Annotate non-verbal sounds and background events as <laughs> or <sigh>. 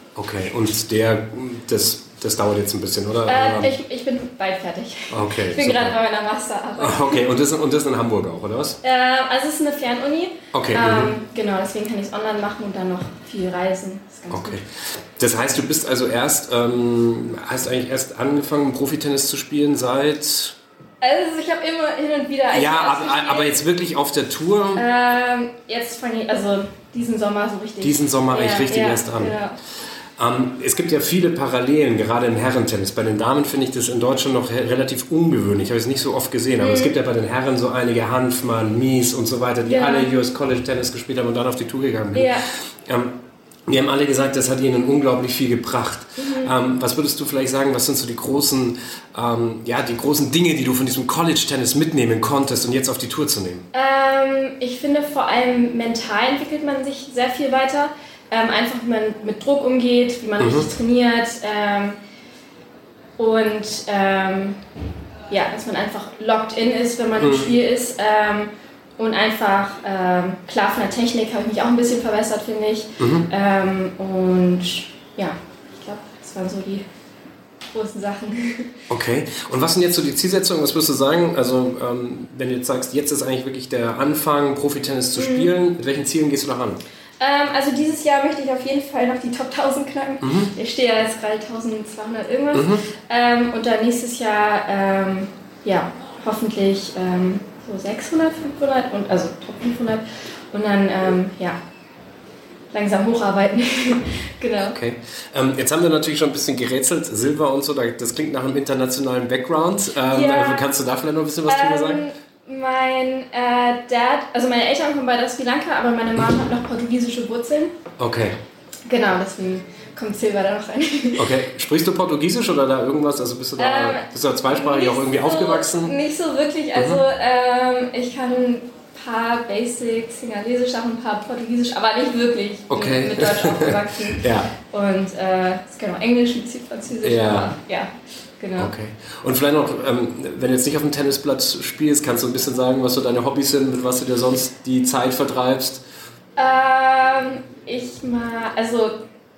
Okay, und der, das, das dauert jetzt ein bisschen, oder? Äh, ich, ich bin bald fertig. Okay. Ich bin gerade bei meiner Masterarbeit. Okay, und das, und das in Hamburg auch, oder was? Äh, also es ist eine Fernuni. Okay. Ähm, mhm. Genau, deswegen kann ich es online machen und dann noch viel reisen. Das okay. Gut. Das heißt, du bist also erst, ähm, hast eigentlich erst angefangen, Profitennis zu spielen seit... Also ich habe immer hin und wieder. Ja, aber, aber, jetzt wirklich auf der Tour? Ähm, jetzt fange ich, also diesen Sommer so richtig. Diesen Sommer ja, ich richtig ja, erst an. Genau. Ähm, es gibt ja viele Parallelen, gerade im Herrentennis. Bei den Damen finde ich das in Deutschland noch relativ ungewöhnlich. Ich habe es nicht so oft gesehen, aber mhm. es gibt ja bei den Herren so einige Hanfmann, Mies und so weiter, die ja. alle US College Tennis gespielt haben und dann auf die Tour gegangen sind. Ja. Ähm, wir haben alle gesagt, das hat ihnen unglaublich viel gebracht. Mhm. Ähm, was würdest du vielleicht sagen, was sind so die großen, ähm, ja, die großen Dinge, die du von diesem College-Tennis mitnehmen konntest und jetzt auf die Tour zu nehmen? Ähm, ich finde, vor allem mental entwickelt man sich sehr viel weiter. Ähm, einfach, wie man mit Druck umgeht, wie man mhm. richtig trainiert. Ähm, und ähm, ja, dass man einfach locked in ist, wenn man mhm. im Spiel ist. Ähm, und einfach, ähm, klar, von der Technik habe ich mich auch ein bisschen verbessert, finde ich. Mhm. Ähm, und ja, ich glaube, das waren so die großen Sachen. <laughs> Okay. Und was sind jetzt so die Zielsetzungen? Was würdest du sagen? Also, wenn du jetzt sagst, jetzt ist eigentlich wirklich der Anfang, Profitennis zu mhm. spielen, mit welchen Zielen gehst du da ran? Ähm, also dieses Jahr möchte ich auf jeden Fall noch die Top 1000 knacken. Mhm. Ich stehe ja jetzt gerade 1200 irgendwas. Mhm. Ähm, und dann nächstes Jahr, ähm, ja, hoffentlich ähm, so 600, 500 und also Top 500. Und dann, ähm, ja, langsam hocharbeiten. <laughs> genau. Okay. Ähm, jetzt haben wir natürlich schon ein bisschen gerätselt, Silber und so, das klingt nach einem internationalen Background. Ähm, ja. Kannst du da vielleicht noch ein bisschen was drüber sagen? Mein äh, Dad, also meine Eltern kommen beide aus Sri Lanka, aber meine Mom hat noch portugiesische Wurzeln. Okay. Genau, deswegen kommt Silber da noch rein. <laughs> Okay, sprichst du Portugiesisch oder da irgendwas? Also bist du da, ähm, bist du da zweisprachig auch irgendwie so, aufgewachsen? Nicht so wirklich. Also mhm. ähm, ich kann ein paar Basics, Singalesisch, auch ein paar Portugiesisch, aber nicht wirklich. Okay. Mit Deutsch <laughs> aufgewachsen. ja. Und äh, es kann auch Englisch, ein bisschen Französisch. Ja. Aber, ja. Genau. Okay. Und vielleicht noch, ähm, wenn du jetzt nicht auf dem Tennisplatz spielst, kannst du ein bisschen sagen, was so deine Hobbys sind, mit was du dir sonst die Zeit vertreibst? Ähm, ich mag, also